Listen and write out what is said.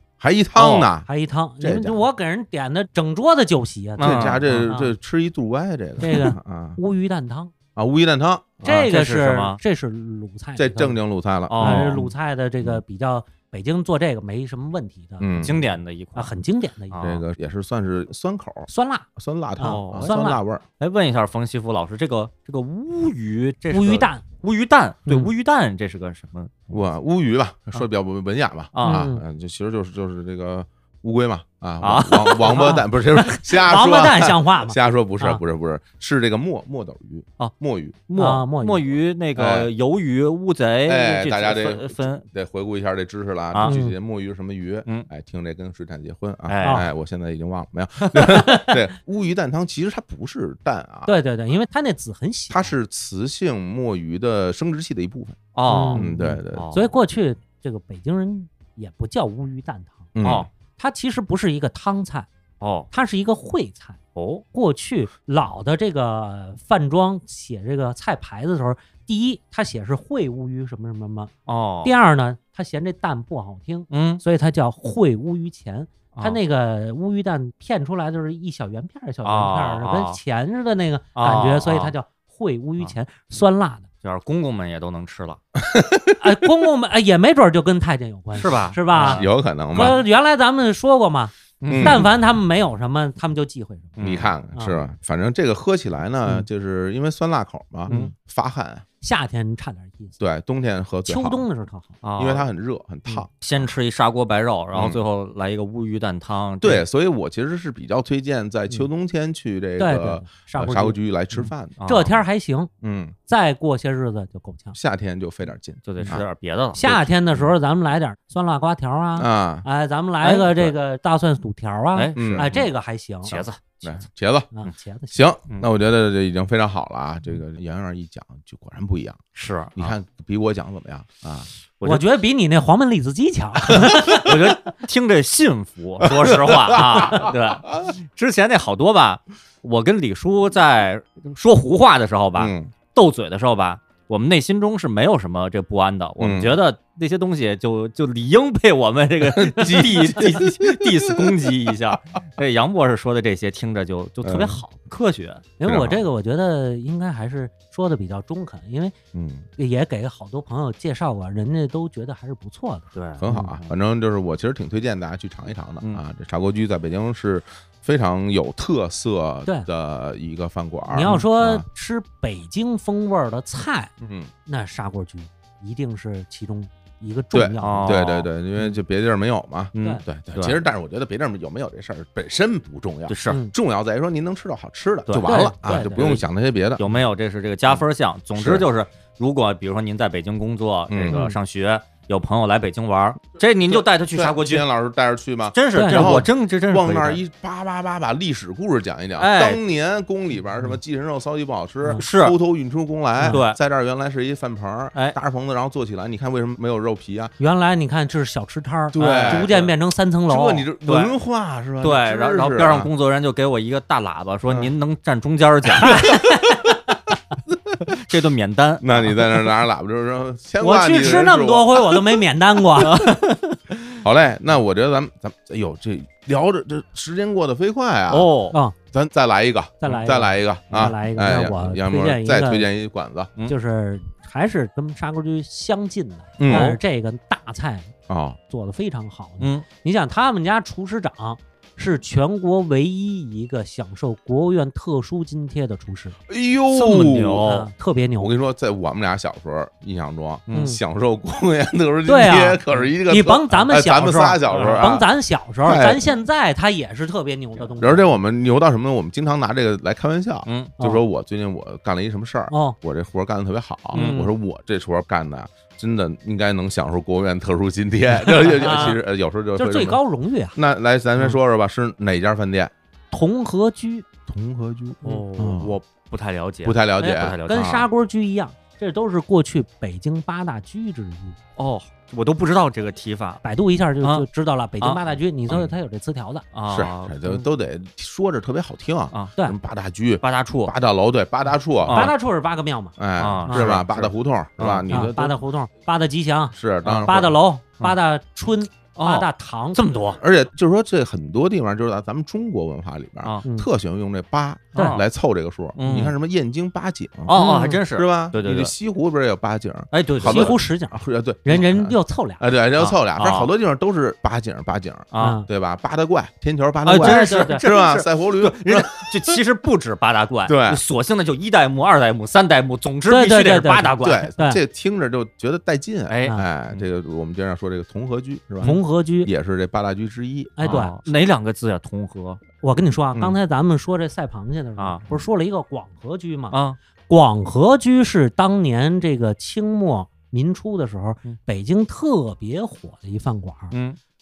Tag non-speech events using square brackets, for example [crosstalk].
还一汤呢，还有一汤，你这家们伙我给人点的整桌子酒席啊，这家这嗯这吃一肚歪，这个这个 [laughs] 哎啊乌鱼蛋汤，啊乌鸡蛋汤，啊这个这是什么这是鲁菜，这正经鲁菜了，哦啊，这是鲁菜的这个比较，北京做这个没什么问题的，嗯，经典的一款啊，。很经典的一个啊这个也是算是酸口儿酸辣酸辣汤，哦啊酸酸辣辣味儿，哎，问一下冯西福老师，这个这个乌鱼，这是乌鱼个蛋，乌鱼蛋，对，嗯乌鱼蛋，这是个什么？啊哦我乌鱼吧，说得比较文文雅吧，嗯啊啊，嗯，就其实就是就是这个乌龟嘛，啊啊王王王八蛋不是瞎说， [laughs] 啊王八蛋像话吗？瞎说不是啊不是不是是这个墨墨斗鱼啊墨鱼，啊墨墨鱼墨鱼那哎个鱿鱼乌贼，哎这大家这分分得回顾一下这知识了啊具体的墨鱼是什么鱼？嗯哎，听这跟水产结婚啊！哎哎，我现在已经忘了没 [laughs] 有？对，乌鱼蛋汤其实它不是蛋啊，对对对，因为它那籽很小，它是雌性墨鱼的生殖器的一部分。哦嗯，对对，哦所以过去这个北京人也不叫乌鱼蛋汤，嗯哦它其实不是一个汤菜，哦它是一个烩菜。哦过去老的这个饭庄写这个菜牌子的时候，第一他写是烩乌鱼什么什么什么，哦第，二呢，他嫌这蛋不好听，嗯，所以他叫烩乌鱼钱。他哦那个乌鱼蛋片出来就是一小圆片儿一小圆片儿的，哦跟钱似的那个感哦觉，哦所以它叫烩乌啊鱼钱，酸辣的。就是公公们也都能吃了，哎，公公们哎也没准儿就跟太监有关系，是吧是吧啊？有可能吧？呃，原来咱们说过嘛，嗯但凡他们没有什么，他们就忌讳什么。嗯你看看啊是吧？反正这个喝起来呢，嗯就是因为酸辣口嘛嗯，发汗。夏天差点意思，对，冬天喝最好秋，冬的时候特好。啊因为它很热很烫。先吃一砂锅白肉，然后嗯最后来一个乌鱼蛋汤，这对，所以我其实是比较推荐在秋冬天去这嗯对个对呃，砂砂锅锅居，居来吃饭的。啊这天儿还行，嗯，再过些日子就够呛。夏天就费点劲就得吃啊点别的了，夏天的时候，咱们来点酸辣瓜条啊，嗯啊。哎，咱们来哎个这对个大蒜肚条啊，哎嗯是哎，这个还行。茄子来茄子，啊，茄子行，嗯那我觉得这已经非常好了啊。这个洋洋一讲就果然不一样，是，你啊看比我讲怎么样啊？我我觉得比你那黄焖栗子鸡 [laughs] [laughs] 强。我觉得听着信服，说实话啊，对，之前那好多吧，我跟李叔在说胡话的时候吧，嗯斗嘴的时候吧，我们内心中是没有什么这不安的，我嗯们觉得那些东西就就理应被我们 [laughs] 这个 diss diss diss 攻击一下。 [laughs] 这杨博士说的这些听着就就特嗯别好，科学，因为我这非常个我觉得应该还是说的比较中肯，因为嗯，也给好多朋友介绍过，人家都觉得还是不错的。对，很好啊。反正就是我其实挺推荐大家去尝一尝的嗯啊。这砂锅居在北京是非常有特色对的一个饭馆儿。你要说啊吃北京风味儿的菜，嗯，那砂锅居一定是其中一个重对要的。哦对对对，因为就别地儿没有嘛。嗯，对对，对其实但是我觉得别地儿有没有这事儿本身不重要就，是嗯重要在于说您能吃到好吃的对就完了对啊，对就对不用想那些别的。有没有这是这个加分项。总之是就是，如果比如说您在北京工作，嗯这个上学，有朋友来北京玩儿，这您就带他去对砂锅居今，天老师带着去吗？真是，对这然后我真这真嗯是往可以那儿的一叭叭叭把历史故事讲一讲。哎当年宫里边什么鸡神肉烧鸡不好吃，嗯是偷偷运出宫来。嗯对在这儿原来是一饭棚儿，哎搭着棚子然后做起来。你看为什么没有肉皮啊？原来你看这是小吃摊儿，对哎逐渐变成三层楼。这你这文化啊是吧？对，你知识然后然后啊边上工作人员就给我一个大喇叭，说嗯您能站中间儿讲， [laughs] 这顿免单。那你在那儿拿着喇叭就是说，牵我挂你去的吃人那是么我嗯多回，我 [laughs] 都没免单过。好嘞，那我觉得咱们咱们，哎呦，这聊着这时间过得飞快啊！，哦，嗯，咱再来一个，再来一个再来一个啊！再来一个哎那呀我杨推博荐一再个推荐一馆子嗯 [laughs] 就是还是跟砂锅居相近的，嗯但是这个大菜哦，做的非常好的。嗯，你想，他们家厨师长是全国唯一一个享受国务院特殊津贴的厨师，哎呦，这么牛啊，特别哦我牛跟。你说，在我们俩小时候印象中，啊嗯享受公园特殊津对贴啊可是一个特，你甭咱们哎小咱们时候仨小时候啊，甭咱小时候，哎咱现在他也是特别牛的东西。而且我们牛到什么呢？我们经常拿这个来开玩笑，嗯，就说我最近我干了一什么事儿，哦，我这活儿干的特别好，嗯我说我这活儿干的真的应该能享受国务院特殊津贴， [laughs] 这这这其实呃有时候就就会是最这么。高荣誉啊，那来，咱先说说吧，是哪家饭店？同和居同和居哦嗯，我不太了解，不太了解，哎不太了解跟砂锅居一样，这都是过去北京八大居之一。哦，我都不知道这个提法百度一下就啊就知道了，北京啊八大居，你嗯说它有这词条子。啊，是都都得说着特别好听啊，对嗯什么八大居、八大处八大楼，对，八大处，啊八大处是八个庙嘛，哎啊，是吧？是八大胡同是吧？啊你啊啊这八大胡同、八大吉祥、是当然八大会。楼、八大春、八大哦堂，这么多而且就是说，这很多地方就是在咱们中国文化里边，啊，嗯特喜欢用这八对来凑这个数。嗯你看什么燕京八景，哦哦，还嗯真是是，吧？对对你这对西湖不是也有八景？哎对，好对吧西对湖十景，啊，会啊对，人人又凑俩啊，对，人家啊凑俩，反正啊好多地方都是八景八景，啊，嗯对吧？八大怪，天桥八大啊，怪，真是对对对是吧？真赛活驴，人家就其实不止八大怪，对就索性的就一代目、二代目、三代目，总之必对须对得对是对八大怪。对，对这听着就觉得带劲。哎哎，嗯这个我们经常说这个同和居是吧？同同和居。也是这八大居之一。哎，对，哦哪两个字呀？同和我跟你说啊，嗯刚才咱们说这赛螃蟹的时候啊，不是说了一个广和居吗？啊，广和居是当年这个清末民初的时候嗯，北京特别火的一饭馆。嗯，